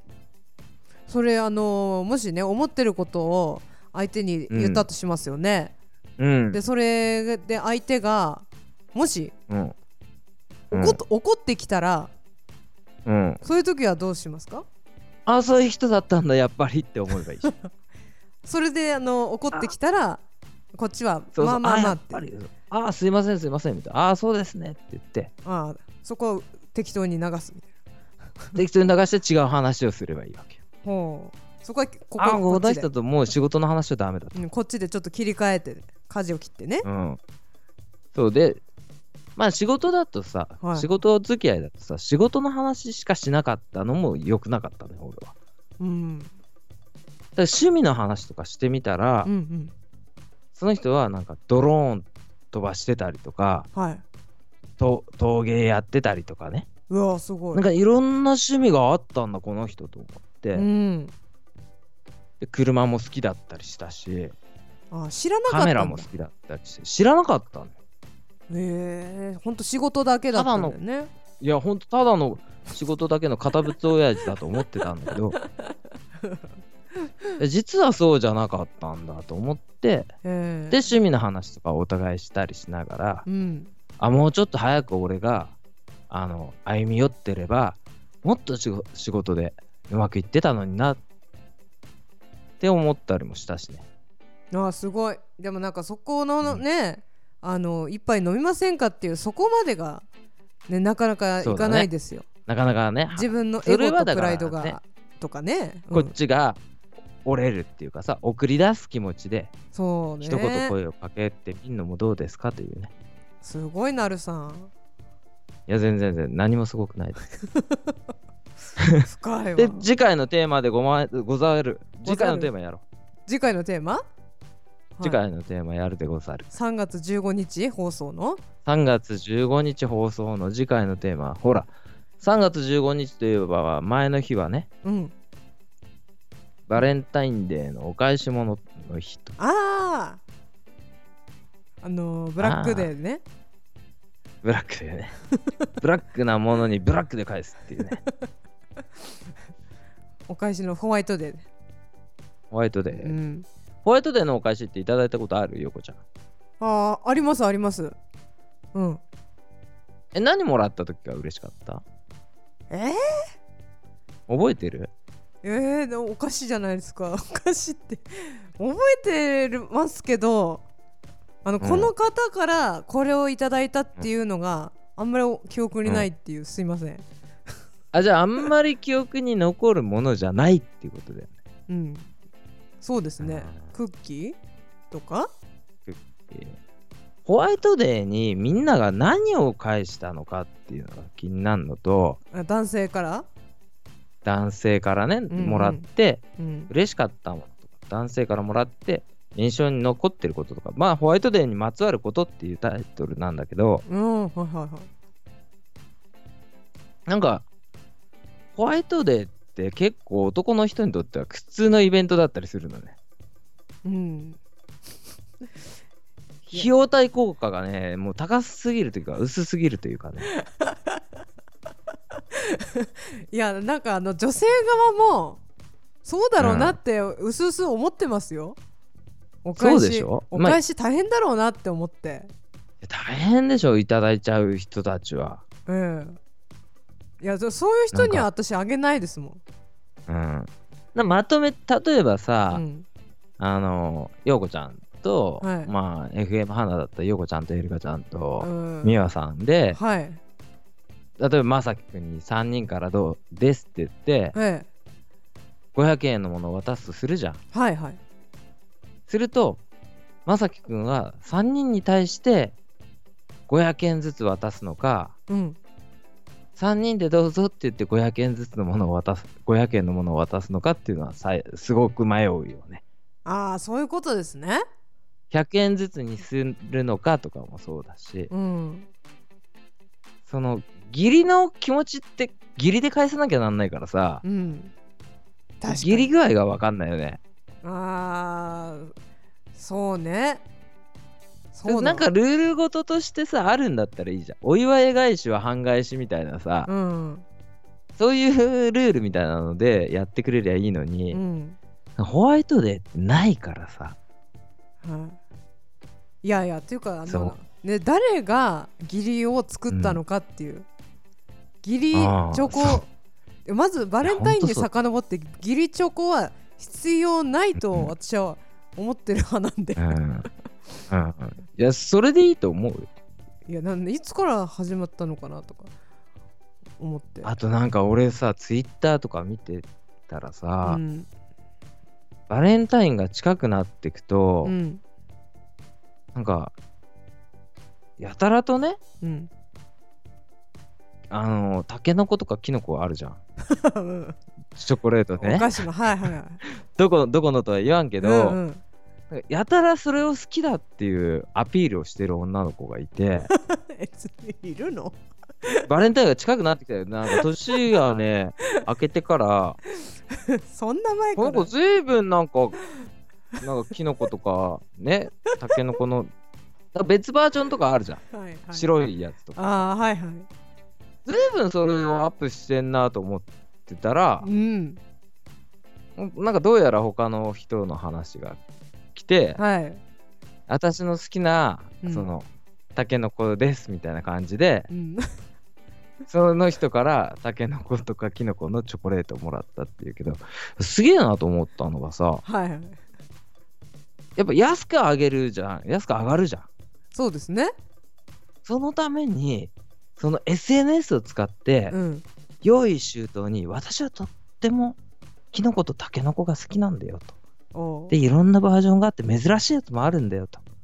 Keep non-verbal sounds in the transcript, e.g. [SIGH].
それあのーもしね思ってることを相手に言ったとしますよね。うんでそれで相手がもしうんうん怒っ,、怒ってきたらうん、そういう時はどうしますかあそういう人だったんだやっぱりって思えばいいしそれであの怒ってきたらこっちはそうそう [LAUGHS] まあまあまあやっってぱりあすいませんすいませんみたいなあそうですねって言ってああそこは適当に流すみたいな。適当に流して違う話をすればいいわけよほうそこはここあここのっちで人、ともう仕事の話はダメだとうん、こっちでちょっと切り替えて舵を切ってね。うんそうでまあ仕事だとさ、はい仕事付き合いだとさ仕事の話しかしなかったのも良くなかったね俺はうん、だから趣味の話とかしてみたら、うん、うんその人はなんかドローン飛ばしてたりとかはい。と陶芸やってたりとかねうわすごい。なんかいろんな趣味があったんだこの人と思って、うん、で車も好きだったりしたしあ知らなかったカんだメラも好きだったりして知らなかったのよへえほんと仕事だけだったんだよねいやほんとただの仕事だけの堅物親父だと思ってたんだけ [LAUGHS] どで実はそうじゃなかったんだと思ってへえで趣味の話とかお互いしたりしながらうんあもうちょっと早く俺があの歩み寄ってればもっと仕事仕事でうまくいってたのになって思ったりもしたしねあすごいでもなんかそこのうんね、あの一杯飲みませんかっていうそこまでが、ね、なかなかいかないですよ、なかなかね自分のそエゴれはとだプかラらイドが、ねとかね、うこんっちが折れるっていうかさ送り出す気持ちでそうね一言声をかけてみるのもどうですかというねすごいなるさ [LAUGHS] んいや全然全然何もすごくないです深いわで次回のテーマでご,、ま、ござる次回のテーマやろう次回のテーマ、はい次回のテーマやるでござる3月15日放送の3月15日放送の次回のテーマはほら3月15日といえば前の日はねうんバレンタインデーのお返し物の日とあああのブラックデーねブラックで [LAUGHS] ねブラックなものにブラックで返すっていうねお返しのホワイトデー、ホワイトデー、うんホワイトデーのお返しっていただいたことあるよこちゃんああありますありますうんえ何もらった時が嬉しかったえー、覚えてるえー、でもおかしいじゃないですか [LAUGHS] おかしいって覚えてますけどあの、うんこの方からこれをいただいたっていうのがあんまり記憶にないっていう、すいませんあじゃああんまり記憶に残るものじゃないっていうことだよねうんそうですねうんクッキーとかえーホワイトデーにみんなが何を返したのかっていうのが気になるのとあ男性から男性からねうんもらってうん嬉しかったものとか男性からもらって印象に残ってることとかまあホワイトデーにまつわることっていうタイトルなんだけどうんはいはいはいなんかホワイトデーって結構男の人にとっては苦痛のイベントだったりするのねうんいや費用対効果がねもう高すぎるというか薄すぎるというかねいやなんかあの女性側もそうだろうなってうすうす思ってますよ、お返しそうでしょお返し大変だろうなって思って、大変でしょいただいちゃう人たちはうんいやそそういう人には私あげないですもうんん、なまとめ例えばさ、うんあの陽子ちゃんと、はいまあ FM 花だったら陽子ちゃんとエリカちゃんうとん美和さんで、はい例えばまさきくんに3人からどうですって言ってええ500円のものを渡すとするじゃんはいはいするとまさきくんは3人に対して500円ずつ渡すのかうん3人でどうぞって言って500円ずつのものを渡す500円のものを渡すのかっていうのはさすごく迷うよねああそういうことですね100円ずつにするのかとかもそうだしうんその義理の気持ちって義理で返さなきゃなんないからさうん確か義理に具合が分かんないよねああそうねそうだなんかルールごととしてさあるんだったらいいじゃんお祝い返しは半返しみたいなさ、うんそういうルールみたいなのでやってくれりゃいいのに、うんホワイトデーってないからさはいいやいやっていうかあそのね誰が義理を作ったのかっていう、義理チああョそコまずバレンタインに遡って義理チョコは必要ないとうん私は思ってる派なんでうん、うん、いやそれでいいと思うよいやなんでいつから始まったのかなとか思ってあとなんか俺さツイッターとか見てたらさ、うんバレンタインが近くなってくと、うんなんかやたらとねうんあのタケノコとかキノコあるじゃんチョコレート [LAUGHS] おね菓子のはいはいはいどこどこのとは言わんけど、うん [LAUGHS] うんなんかやたらそれを好きだっていうアピールをしてる女の子がいてえそれいるの [LAUGHS] バレンタインが近くなってきたよなんか年が [LAUGHS] ね明けてからそんな前かこらの子ずいぶんなんかなんかキノコとかねタケノコのなんか別バージョンとかあるじゃん、はいはい白いやつとかああはいはいずいぶんそれをアップしてんなと思ってたらう、んなんかどうやら他の人の話が来て、はい私の好きな、うんそのタケノコですみたいな感じでうんその人からタケノコとかキノコのチョコレートをもらったっていうけどすげえなと思ったのがさ [LAUGHS] はいはいやっぱ安く上げるじゃん安く上がるじゃんそうですねそのためにその SNS を使って、うん用意周到に私はとってもキノコとタケノコが好きなんだよとおうでいろんなバージョンがあって珍しいやつもあるんだよと